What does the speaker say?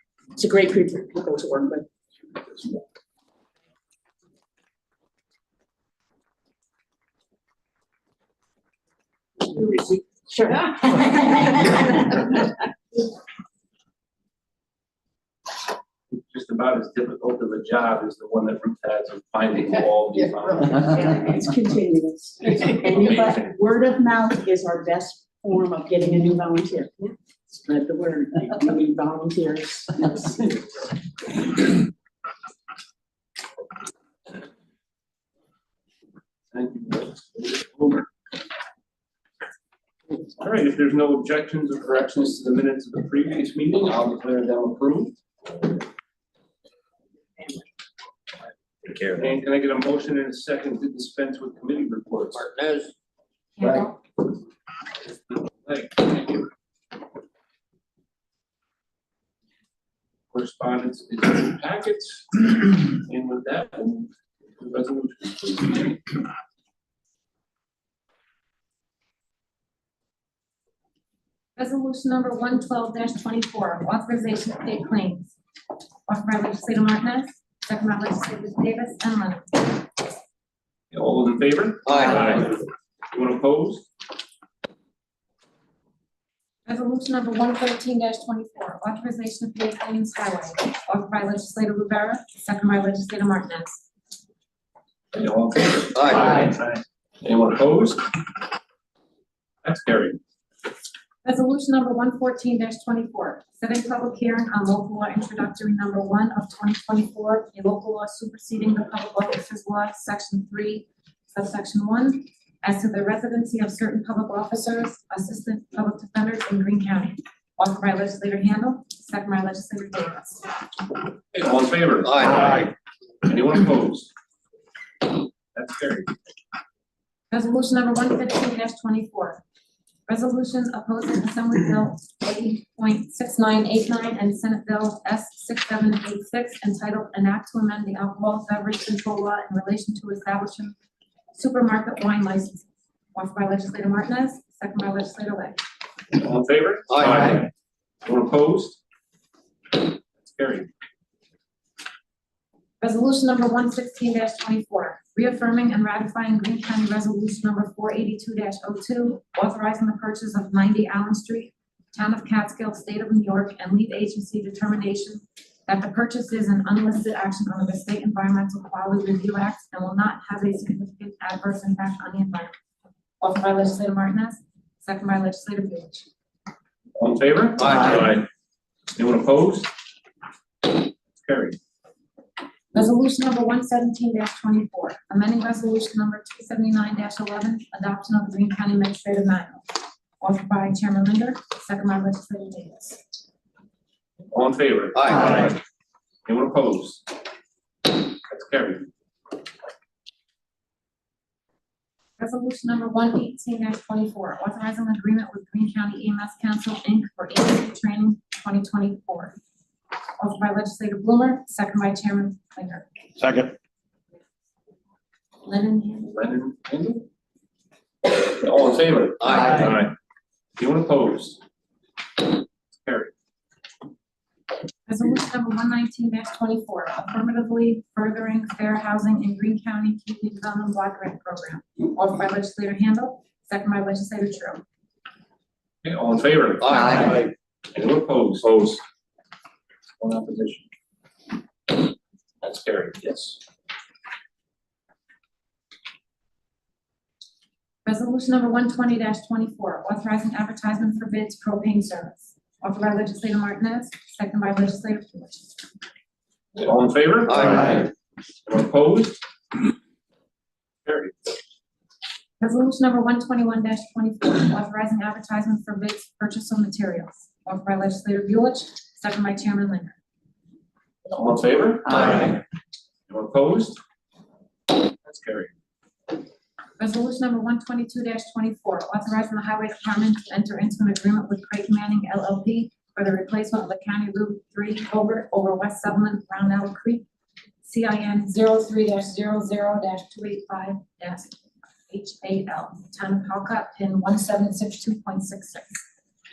it's a great group of people to work with. Sure. Just about as difficult of a job as the one that Ruth has of finding all the. It's continuous. And you, but word of mouth is our best form of getting a new volunteer. Spread the word, we need volunteers. Yes. Thank you. Over. All right, if there's no objections or corrections to the minutes of the previous meeting, I'll declare them approved. Take care of that. And can I get a motion and a second to dispense with committee reports? Martinez. Like, thank you. Correspondence is in the packets, and with that, we'll move to resolution. Resolution number one twelve twenty-four, authorization to pay claims. Offered by legislator Martinez, second by legislators Davis and Leonard. All those in favor? Aye. Anyone opposed? Resolution number one thirteen twenty-four, authorization to pay claims highway. Offered by legislator Rivera, second by legislator Martinez. Okay, All in favor? Aye. Anyone opposed? That's carried. Resolution number one fourteen twenty-four, setting public hearing on local law introductory number one of twenty twenty-four, a local law superseding the public officers law, section three, subsection one, as to the residency of certain public officers, assistant public defenders in Green County. Offered by legislator Handle, second by legislator Davis. Okay, All in favor? Aye. Anyone opposed? That's carried. Resolution number one fifteen twenty-four. Resolution opposing Assembly Bill eighty point six nine eight nine and Senate Bill S six seven eight six entitled An Act to Amend the Alcohol Beverage Control Law in Relation to Establishing Supermarket Wine Licenses. Offered by legislator Martinez, second by legislator Lang. All in favor? Aye. Anyone opposed? That's carried. Resolution number one sixteen twenty-four, reaffirming and ratifying Green County Resolution number four eighty-two 2 authorizing the purchase of ninety Allen Street, Town of Catskill, State of New York, and lead agency determination that the purchase is an unlisted action under the State Environmental Quality Review Act and will not have a significant adverse impact on the environment. Offered by legislator Martinez, second by legislator Lewis. All in favor? Aye. Anyone opposed? That's carried. Resolution number one seventeen twenty-four, amending resolution number two seventy-nine eleven, adoption of the Green County Administrative Manual. Offered by Chairman Linder, second by legislator Davis. All in favor? Aye. Anyone opposed? That's carried. Resolution number one eighteen twenty-four, authorizing an agreement with Green County EMS Council, Inc. for agency training twenty twenty-four. Offered by legislator Blumer, second by Chairman Linder. Second. Lennon, hand. Lennon, Handel? All in favor? Aye. Anyone opposed? Carried. Resolution number one nineteen twenty-four, affirmatively furthering fair housing in Green County Community Development Block Grant Program. Offered by legislator Handle, second by legislator Tru. Okay, all in favor? Aye. Anyone opposed? Opposed. One opposition. That's carried, yes. Resolution number one twenty twenty-four, authorizing advertisement for bids propane service. Offered by legislator Martinez, second by legislator Lewis. All in favor? Aye. Anyone opposed? Carried. Resolution number one twenty-one twenty-four, authorizing advertisement for bids purchase of materials. Offered by legislator Lewis, second by Chairman Linder. All in favor? Aye. Anyone opposed? That's carried. Resolution number one twenty-two twenty-four, authorizing the highway department to enter into an agreement with Craig Manning LLP for the replacement of the County Route three over, over West Sutherland, Brown Elk Creek, CIN 3 zero zero two eight five H A L, town of Halka, pin one seven six two point six six.